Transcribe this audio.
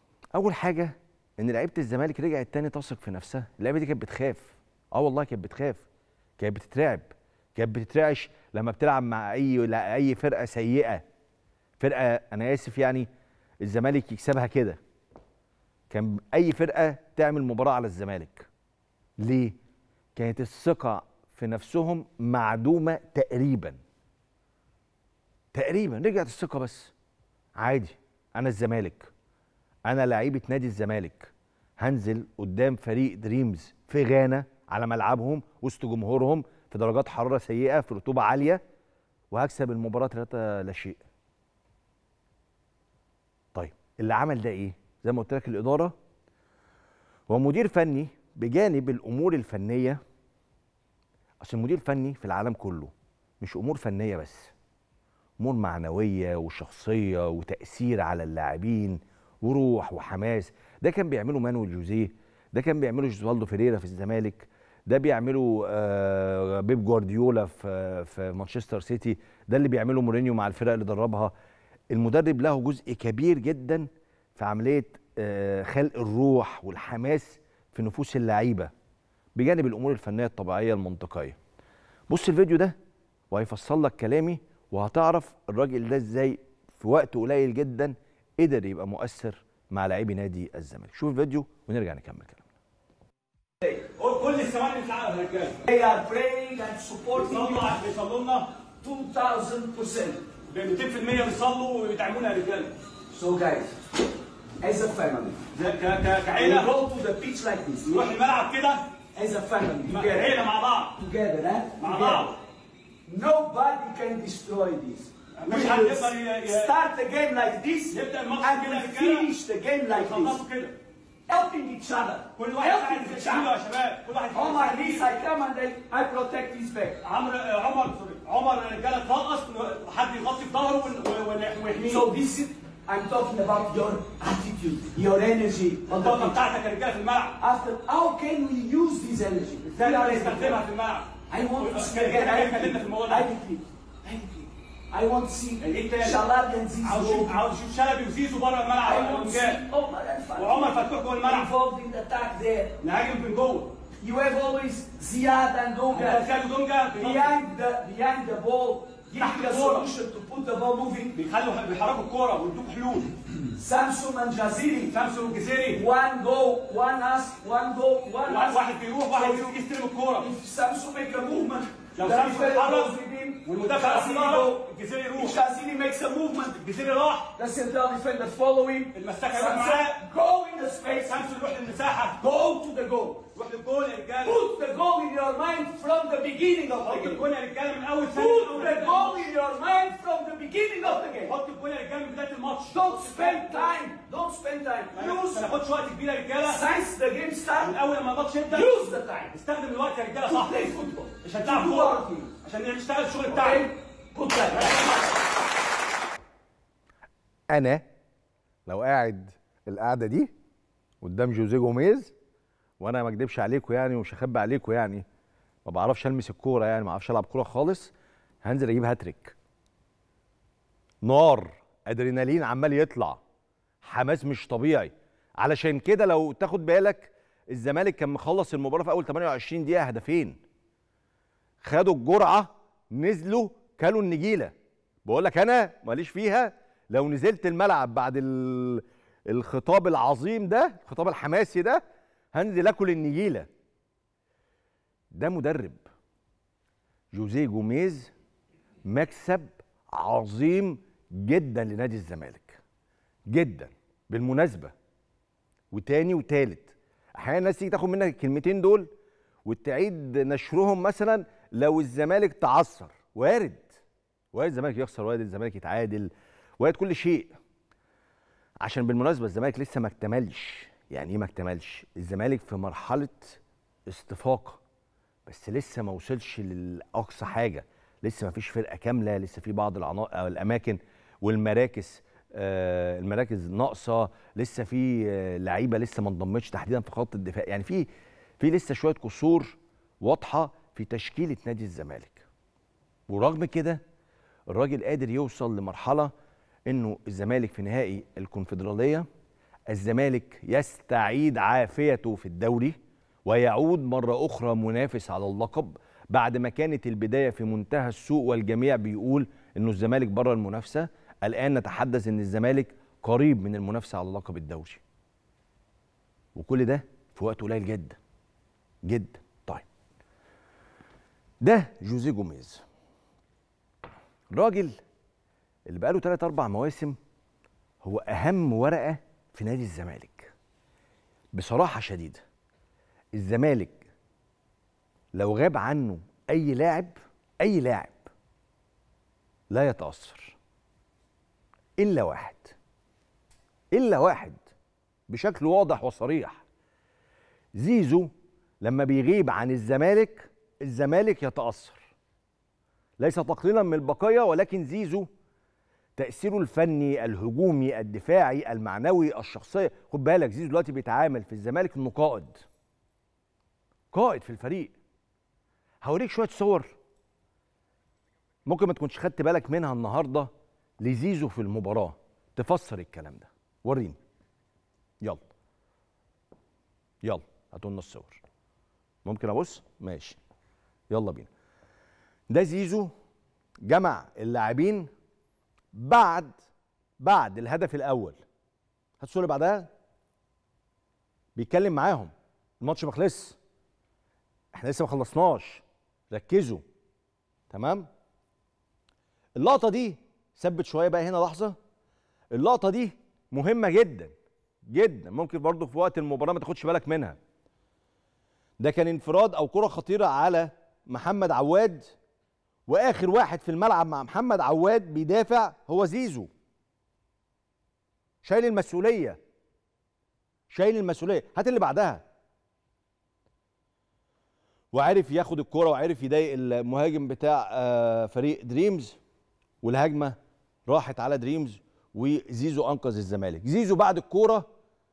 أول حاجة إن لعيبة الزمالك رجعت تاني تثق في نفسها. اللعيبه دي كانت بتخاف. آه والله كانت بتخاف. كانت بتترعب. كانت بتترعش لما بتلعب مع أي لا أي فرقة سيئة فرقة أنا آسف يعني الزمالك يكسبها كده كان أي فرقة تعمل مباراة على الزمالك. ليه؟ كانت الثقة في نفسهم معدومة تقريبا. تقريبا رجعت الثقة بس. عادي أنا الزمالك. أنا لعيبة نادي الزمالك. هنزل قدام فريق دريمز في غانا على ملعبهم وسط جمهورهم في درجات حرارة سيئة في رطوبة عالية وهكسب المباراة 3 لا شيء. طيب اللي عمل ده إيه؟ زي ما قلت لك الإدارة هو مدير فني بجانب الأمور الفنية أصل المدير الفني في العالم كله مش أمور فنية بس أمور معنوية وشخصية وتأثير على اللاعبين وروح وحماس. ده كان بيعمله مانويل جوزيه ده كان بيعمله جوزوالدو فيريرا في الزمالك. ده بيعمله آه بيب جوارديولا في في مانشستر سيتي. ده اللي بيعمله مورينيو مع الفرق اللي دربها. المدرب له جزء كبير جدا في عملية آه خلق الروح والحماس في نفوس اللعيبة بجانب الأمور الفنية الطبيعية المنطقية. بص الفيديو ده وهيفصل لك كلامي وهتعرف الراجل ده إزاي في وقت قليل جدا قدر يبقى مؤثر مع لاعبي نادي الزمالك. شوف الفيديو ونرجع نكمل كلامنا. كل الثواني بتاعها رجاله They are praying and supporting you بيصلوا لنا 2000%. ب 200% بيصلوا ويدعمونا يا رجاله So guys, as a family, زي- ك- ك- we كعيله go to the pitch like this. نروح الملعب كده As a family, عيله together. مع بعض Together, eh? مع. بعض Nobody can destroy this. We مش will start the game like this and we finish the game like this. Helping each other. كل واحد Helping each شغله يا other. شباب كل واحد knees فيه. I come and I, I protect his back. آه، عمر سوري عمر الرجاله ترقص وحد يغطي في ظهره ويحميه So this is, I'm talking about your attitude, your energy pitch. بتاعتك يا رجاله في الملعب After, how can we use this energy? إزاي نستخدمها في الملعب I want to again. كده I اتكلمنا في الموضوع ده repeat. I repeat. I want to see إيه تاني؟ Shalab and عاوز أشوف Zizou. عاوز أشوف شلبي وزيزو بره I الملعب want to see ونجاح Omar and Fatih وعمر فتوح جوه الملعب involved in the attack there. نهاجم من جوه You have always Ziad and ودونجا behind the behind the ball, giving a solution to put the ball moving. بيخلوا بيحركوا الكوره ويدوك حلول Samsung and Jaziri, سامسون والجزيري one go, one ask, one go, one ask. واحد بيروح واحد يستلم الكوره Samsung make a movement, لو سامي اتحرك والمدافع اسمار الجزيري يروح مش عايزين ميك سم موفمنت الجزيري راح بس انت ديفندر فولوينج المساك هيبقى جو ان ذا سبيس سامسون يروح للمساحة. جو تو ذا جول روح للجول يا رجاله Put the goal in your mind from the beginning of the حط game. الجول يا رجاله من أول Put ثانية the goal in your mind from the beginning of the game. حط الجول يا رجاله من بداية الماتش Don't spend time. Don't spend time. ما Use ناخدش وقت كبير يا رجالة since the game من started. أول ما الماتش يبدأ Use the time استخدم الوقت يا رجالة صح play football. عشان To تلعب do كوره. عشان نشتغل الشغل بتاعنا? Put that. أنا لو قاعد القعدة دي قدام جوزيه جوميز وأنا ما اكدبش عليكم يعني ومش هخبي عليكم يعني. ما بعرفش المس الكوره يعني ما أعرفش العب كوره خالص. هنزل أجيب هاتريك. نار ادرينالين عمال يطلع. حماس مش طبيعي. علشان كده لو تاخد بالك الزمالك كان مخلص المباراه في اول 28 دقيقة هدفين. خدوا الجرعة نزلوا كلوا النجيلة. بقول لك أنا ماليش فيها. لو نزلت الملعب بعد ال- الخطاب العظيم ده الخطاب الحماسي ده هنزل اكل النجيله ده مدرب. جوزيه جوميز مكسب عظيم جدا لنادي الزمالك. جدا بالمناسبة. وتاني وتالت. أحيانا الناس تيجي تاخد منك الكلمتين دول وتعيد نشرهم مثلا لو الزمالك تعثر. وارد. وارد الزمالك يخسر وارد الزمالك يتعادل وارد كل شيء. عشان بالمناسبة الزمالك لسه ما اكتملش. يعني إيه ما اكتملش؟ الزمالك في مرحلة استفاقه بس لسه ما وصلش لاقصى حاجة. لسه ما فيش فرقة كاملة لسه في بعض الأماكن والمراكز آه المراكز ناقصة لسه في آه لعيبة لسه ما انضمتش تحديدا في خط الدفاع. يعني في في لسه شوية قصور واضحة في تشكيلة نادي الزمالك. ورغم كده الراجل قادر يوصل لمرحلة إنه الزمالك في نهائي الكونفدرالية الزمالك يستعيد عافيته في الدوري ويعود مرة أخرى منافس على اللقب. بعد ما كانت البداية في منتهى السوء والجميع بيقول إنه الزمالك بره المنافسة الآن نتحدث إن الزمالك قريب من المنافسة على لقب الدوري. وكل ده في وقت قليل جدا جدا. طيب ده جوزيه جوميز. راجل اللي بقاله 3 4 مواسم هو أهم ورقة في نادي الزمالك. بصراحة شديدة. الزمالك لو غاب عنه أي لاعب أي لاعب لا يتأثر. إلا واحد. إلا واحد بشكل واضح وصريح. زيزو لما بيغيب عن الزمالك الزمالك يتأثر. ليس تقليلا من البقايا ولكن زيزو تأثيره الفني الهجومي الدفاعي المعنوي الشخصية. خد بالك زيزو دلوقتي بيتعامل في الزمالك إنه قائد. قائد في الفريق. هوريك شوية صور ممكن ما تكونش خدت بالك منها النهاردة لزيزو في المباراة. تفسر الكلام ده. وريني. يلا. يلا. هاتوا لنا الصور. ممكن أبص؟ ماشي. يلا بينا. ده زيزو جمع اللاعبين بعد بعد الهدف الأول. هات اللي بعدها. بيتكلم معاهم. الماتش ما خلصش إحنا لسه ما خلصناش. ركزوا. تمام؟ اللقطة دي ثبت شوية بقى هنا لحظة. اللقطة دي مهمة جدا جدا. ممكن برضو في وقت المباراة ما تاخدش بالك منها. ده كان انفراد أو كرة خطيرة على محمد عواد. وآخر واحد في الملعب مع محمد عواد بيدافع هو زيزو. شايل المسؤولية. شايل المسؤولية. هات اللي بعدها. وعرف ياخد الكرة وعرف يضايق المهاجم بتاع آه، فريق دريمز. والهجمة راحت على دريمز وزيزو أنقذ الزمالك. زيزو بعد الكورة